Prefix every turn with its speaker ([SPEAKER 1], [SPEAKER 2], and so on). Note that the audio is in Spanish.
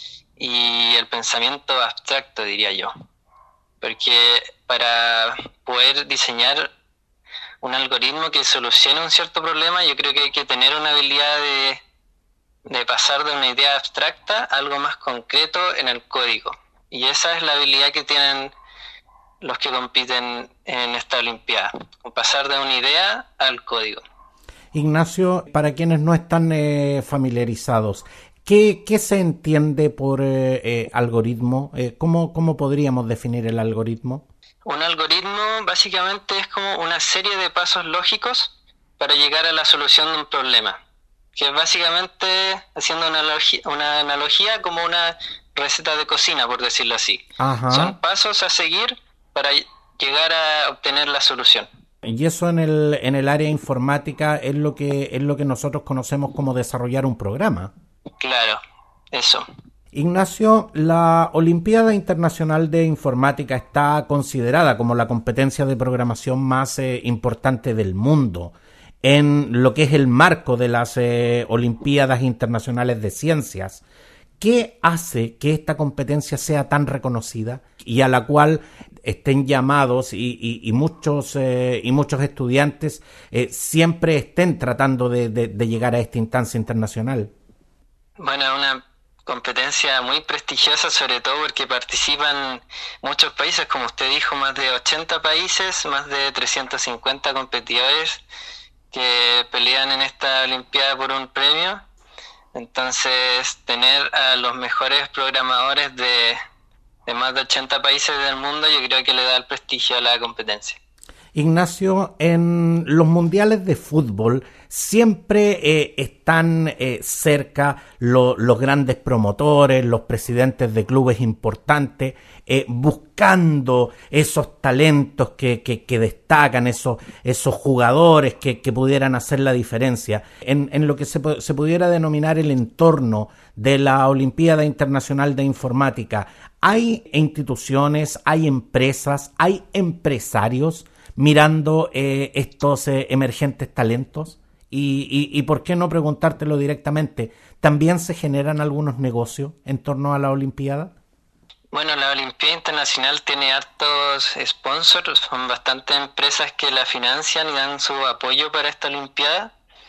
[SPEAKER 1] y el pensamiento abstracto, diría yo. Porque para poder diseñar un algoritmo que solucione un cierto problema, yo creo que hay que tener una habilidad de, de pasar de una idea abstracta a algo más concreto en el código. Y esa es la habilidad que tienen los que compiten en esta Olimpiada, pasar de una idea al código.
[SPEAKER 2] Ignacio, para quienes no están eh, familiarizados, ¿qué, ¿qué, se entiende por eh, eh, algoritmo? ¿cómo, ¿Cómo podríamos definir el algoritmo?
[SPEAKER 1] Un algoritmo básicamente es como una serie de pasos lógicos para llegar a la solución de un problema, que es básicamente, haciendo una analogía, una analogía como una receta de cocina, por decirlo así. Son pasos a seguir para llegar a obtener la solución.
[SPEAKER 2] Y eso en el, en el área informática es lo que es lo que nosotros conocemos como desarrollar un programa.
[SPEAKER 1] Claro, eso.
[SPEAKER 2] Ignacio, la Olimpiada Internacional de Informática está considerada como la competencia de programación más eh, importante del mundo en lo que es el marco de las eh, Olimpiadas Internacionales de Ciencias. ¿Qué hace que esta competencia sea tan reconocida y a la cual estén llamados y, muchos eh, y muchos estudiantes siempre estén tratando de, de, llegar a esta instancia internacional?
[SPEAKER 1] Bueno, una competencia muy prestigiosa, sobre todo porque participan muchos países, como usted dijo, más de 80 países, más de 350 competidores que pelean en esta Olimpiada por un premio. Entonces, tener a los mejores programadores de, de más de 80 países del mundo, yo creo que le da el prestigio a la competencia.
[SPEAKER 2] Ignacio, en los mundiales de fútbol siempre eh, están eh, cerca los grandes promotores, los presidentes de clubes importantes, eh, buscando esos talentos que, destacan, esos, esos jugadores que, pudieran hacer la diferencia. En, lo que se, pudiera denominar el entorno de la Olimpiada Internacional de Informática, hay instituciones, hay empresas, hay empresarios mirando estos emergentes talentos? Y, y, por qué no preguntártelo directamente, ¿también se generan algunos negocios en torno a la Olimpiada?
[SPEAKER 1] Bueno, la Olimpiada Internacional tiene hartos sponsors, son bastantes empresas que la financian y dan su apoyo para esta Olimpiada.